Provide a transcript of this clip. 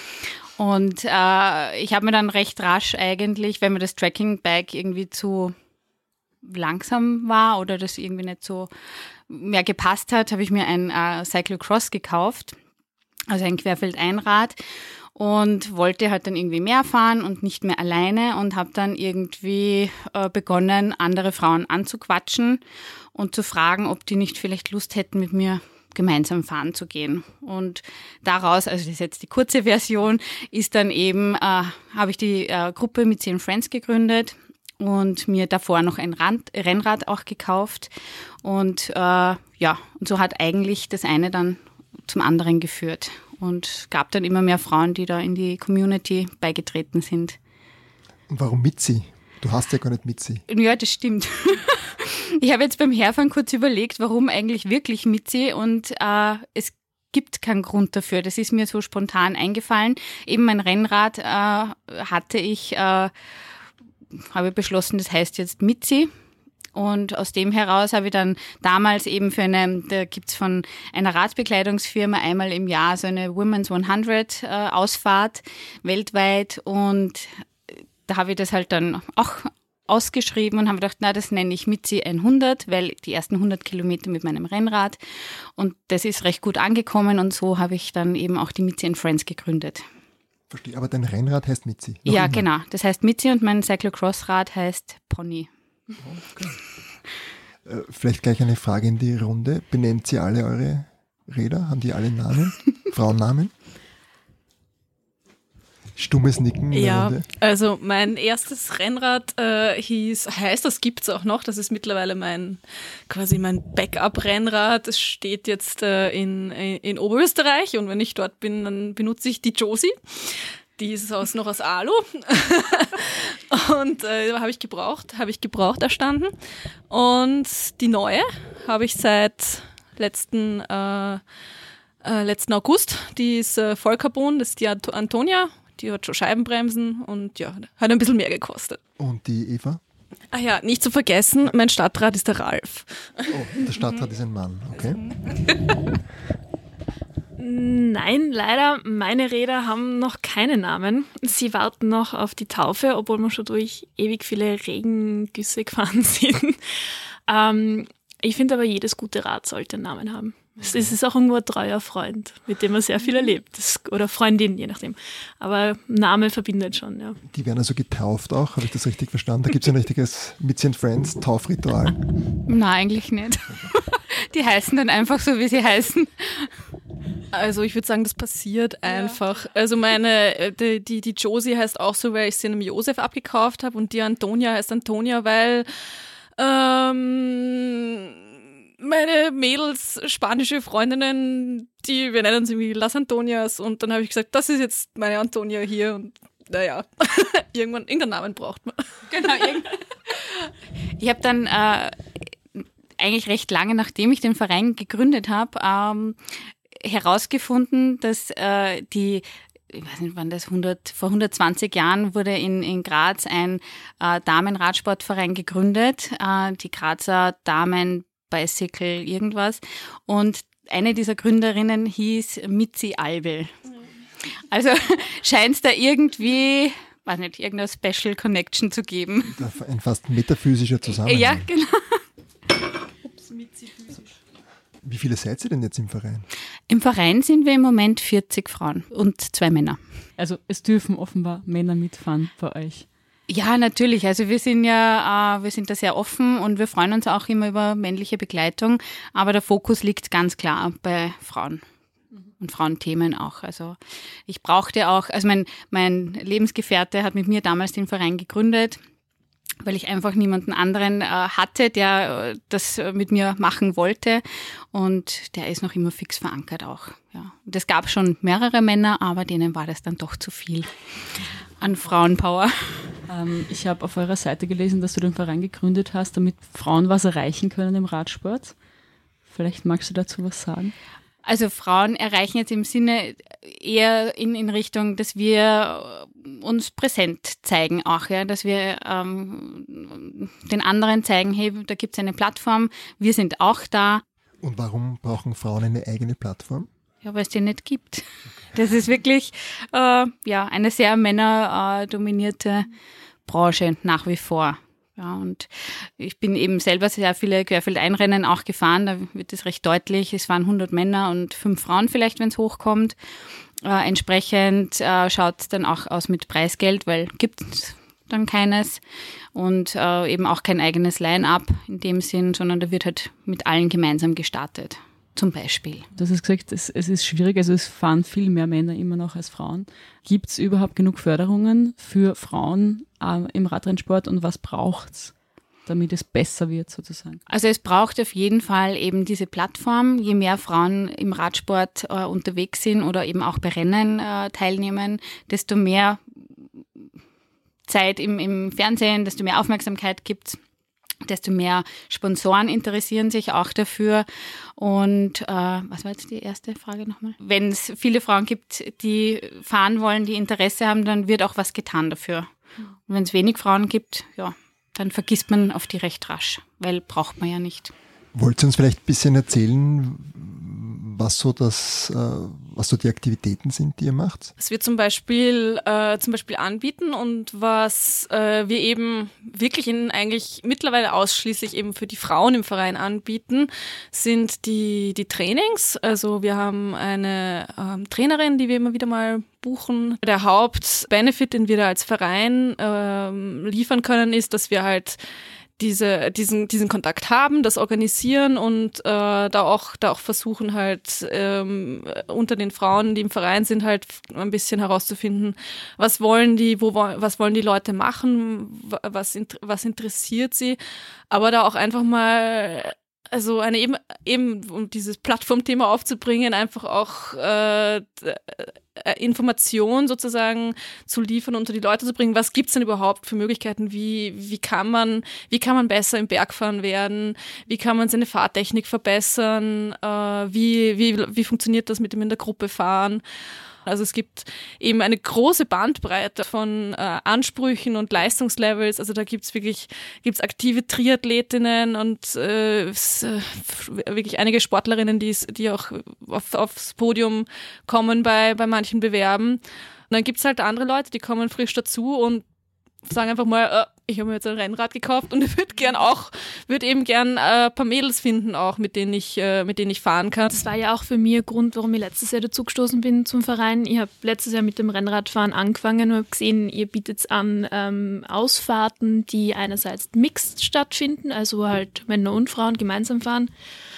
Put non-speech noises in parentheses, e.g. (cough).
Und äh, ich habe mir dann recht rasch eigentlich, wenn mir das Tracking-Bike irgendwie zu langsam war oder das irgendwie nicht so mehr gepasst hat, habe ich mir ein äh, Cyclocross gekauft, also ein Querfeldeinrad und wollte halt dann irgendwie mehr fahren und nicht mehr alleine und habe dann irgendwie äh, begonnen, andere Frauen anzuquatschen und zu fragen, ob die nicht vielleicht Lust hätten, mit mir gemeinsam fahren zu gehen. Und daraus, also das ist jetzt die kurze (laughs) Version, ist dann eben, äh, habe ich die äh, Gruppe mit zehn Friends gegründet und mir davor noch ein Rand, Rennrad auch gekauft. Und äh, ja, und so hat eigentlich das eine dann zum anderen geführt und gab dann immer mehr Frauen, die da in die Community beigetreten sind. Und warum Mitzi? Du hast ja gar nicht Mitzi. Ja, das stimmt. (laughs) ich habe jetzt beim Herfahren kurz überlegt, warum eigentlich wirklich Mitzi und äh, es gibt keinen Grund dafür. Das ist mir so spontan eingefallen. Eben mein Rennrad äh, hatte ich, äh, habe beschlossen, das heißt jetzt Mitzi. Und aus dem heraus habe ich dann damals eben für eine, da gibt's von einer Radbekleidungsfirma einmal im Jahr so eine Women's 100 äh, Ausfahrt weltweit und da habe ich das halt dann auch ausgeschrieben und habe gedacht, na, das nenne ich Mitzi 100, weil die ersten 100 Kilometer mit meinem Rennrad und das ist recht gut angekommen und so habe ich dann eben auch die Mitzi Friends gegründet. Verstehe, aber dein Rennrad heißt Mitzi? ja, immer. genau. Das heißt Mitzi und mein Cyclocross-Rad heißt Pony. Okay. Äh, vielleicht gleich eine Frage in die Runde. Benennt Sie alle eure Räder? Haben die alle Namen? (laughs) Frauennamen? Stummes Nicken. ja, Runde. also mein erstes Rennrad äh, hieß, heißt, das gibt's auch noch. Das ist mittlerweile mein quasi mein Backup-Rennrad. Es steht jetzt äh, in, in Oberösterreich und wenn ich dort bin, dann benutze ich die Josie. Die ist aus, noch aus Alu. (laughs) und äh, habe ich gebraucht, habe ich gebraucht erstanden. Und die neue habe ich seit letzten, äh, äh, letzten August. Die ist äh, Vollcarbon, das ist die Antonia. Die hat schon Scheibenbremsen und ja, hat ein bisschen mehr gekostet. Und die Eva? Ah ja, nicht zu vergessen, mein Stadtrat ist der Ralf. Oh, der Stadtrat ist ein Mann, okay. Nein, leider, meine Räder haben noch keine Namen. Sie warten noch auf die Taufe, obwohl wir schon durch ewig viele Regengüsse (laughs) gefahren sind. Ähm, ich finde aber, jedes gute Rad sollte einen Namen haben. Es ist auch irgendwo ein treuer Freund, mit dem man sehr viel erlebt. Das, oder Freundin, je nachdem. Aber Name verbindet schon, ja. Die werden also getauft auch, habe ich das richtig verstanden? Da gibt es ein richtiges Mitzi Friends Taufritual. Nein, eigentlich nicht. (laughs) Die heißen dann einfach so, wie sie heißen. Also ich würde sagen, das passiert einfach. Ja. Also meine, äh, die, die, die Josie heißt auch so, weil ich sie einem Josef abgekauft habe und die Antonia heißt Antonia, weil ähm, meine Mädels, spanische Freundinnen, die, wir nennen sie wie Las Antonias. Und dann habe ich gesagt, das ist jetzt meine Antonia hier. Und naja, (laughs) irgendwann, irgendeinen Namen braucht man. Genau, ich habe dann äh, eigentlich recht lange, nachdem ich den Verein gegründet habe, ähm, herausgefunden, dass äh, die ich weiß nicht, wann das 100, vor 120 Jahren wurde in, in Graz ein äh, Damenradsportverein gegründet, äh, die Grazer Damen Bicycle irgendwas. Und eine dieser Gründerinnen hieß Mitzi Albel. Also (laughs) scheint es da irgendwie, weiß nicht, irgendeine Special Connection zu geben. Ein fast metaphysischer Zusammenhang. Ja, genau. Wie viele seid ihr denn jetzt im Verein? Im Verein sind wir im Moment 40 Frauen und zwei Männer. Also es dürfen offenbar Männer mitfahren bei euch. Ja, natürlich. Also wir sind ja, äh, wir sind da sehr offen und wir freuen uns auch immer über männliche Begleitung. Aber der Fokus liegt ganz klar bei Frauen und Frauenthemen auch. Also ich brauchte auch, also mein, mein Lebensgefährte hat mit mir damals den Verein gegründet weil ich einfach niemanden anderen äh, hatte, der äh, das äh, mit mir machen wollte. Und der ist noch immer fix verankert auch. Ja. Und es gab schon mehrere Männer, aber denen war das dann doch zu viel an Frauenpower. Ähm, ich habe auf eurer Seite gelesen, dass du den Verein gegründet hast, damit Frauen was erreichen können im Radsport. Vielleicht magst du dazu was sagen? Also Frauen erreichen jetzt im Sinne eher in, in Richtung, dass wir uns präsent zeigen auch, ja, dass wir ähm, den anderen zeigen, hey, da gibt es eine Plattform, wir sind auch da. Und warum brauchen Frauen eine eigene Plattform? Ja, weil es die nicht gibt. Das ist wirklich äh, ja, eine sehr männerdominierte Branche nach wie vor. Ja, und ich bin eben selber sehr viele Querfeldeinrennen auch gefahren, da wird es recht deutlich. Es waren 100 Männer und fünf Frauen vielleicht, wenn es hochkommt. Äh, entsprechend äh, schaut es dann auch aus mit Preisgeld, weil gibt es dann keines und äh, eben auch kein eigenes Line-up in dem Sinn, sondern da wird halt mit allen gemeinsam gestartet. Zum Beispiel. Du hast gesagt, es, es ist schwierig, also es fahren viel mehr Männer immer noch als Frauen. Gibt es überhaupt genug Förderungen für Frauen äh, im Radrennsport und was braucht es? damit es besser wird sozusagen? Also es braucht auf jeden Fall eben diese Plattform. Je mehr Frauen im Radsport äh, unterwegs sind oder eben auch bei Rennen äh, teilnehmen, desto mehr Zeit im, im Fernsehen, desto mehr Aufmerksamkeit gibt es desto mehr Sponsoren interessieren sich auch dafür. Und äh, was war jetzt die erste Frage nochmal? Wenn es viele Frauen gibt, die fahren wollen, die Interesse haben, dann wird auch was getan dafür. Und wenn es wenig Frauen gibt, ja, dann vergisst man auf die recht rasch, weil braucht man ja nicht. Wollt ihr uns vielleicht ein bisschen erzählen, was so das, äh, was so die Aktivitäten sind, die ihr macht? Was wir zum Beispiel, äh, zum Beispiel anbieten und was äh, wir eben wirklich in eigentlich mittlerweile ausschließlich eben für die Frauen im Verein anbieten, sind die, die Trainings. Also wir haben eine ähm, Trainerin, die wir immer wieder mal buchen. Der Hauptbenefit, den wir da als Verein ähm, liefern können, ist, dass wir halt diese, diesen, diesen Kontakt haben, das organisieren und äh, da auch da auch versuchen halt ähm, unter den Frauen, die im Verein sind, halt ein bisschen herauszufinden, was wollen die, wo was wollen die Leute machen, was was interessiert sie, aber da auch einfach mal also eine eben, eben um dieses Plattformthema aufzubringen, einfach auch äh, Information sozusagen zu liefern, unter die Leute zu bringen. Was gibt's denn überhaupt für Möglichkeiten? Wie, wie kann man, wie kann man besser im Bergfahren werden? Wie kann man seine Fahrtechnik verbessern? Äh, wie, wie, wie funktioniert das mit dem in der Gruppe fahren? Also es gibt eben eine große Bandbreite von äh, Ansprüchen und Leistungslevels. Also da gibt's wirklich gibt's aktive Triathletinnen und äh, äh wirklich einige Sportlerinnen, die, die auch auf, aufs Podium kommen bei, bei manchen Bewerben. Und dann gibt's halt andere Leute, die kommen frisch dazu und sagen einfach mal, äh, ich habe mir jetzt ein Rennrad gekauft und (laughs) würde gern auch, würde eben gern äh, ein paar Mädels finden auch, mit denen ich, äh, mit denen ich fahren kann. Das war ja auch für mich ein Grund, warum ich letztes Jahr dazugestoßen bin zum Verein. Ich habe letztes Jahr mit dem Rennradfahren angefangen und habe gesehen, ihr bietet an ähm, Ausfahrten, die einerseits mixed stattfinden, also halt Männer und Frauen gemeinsam fahren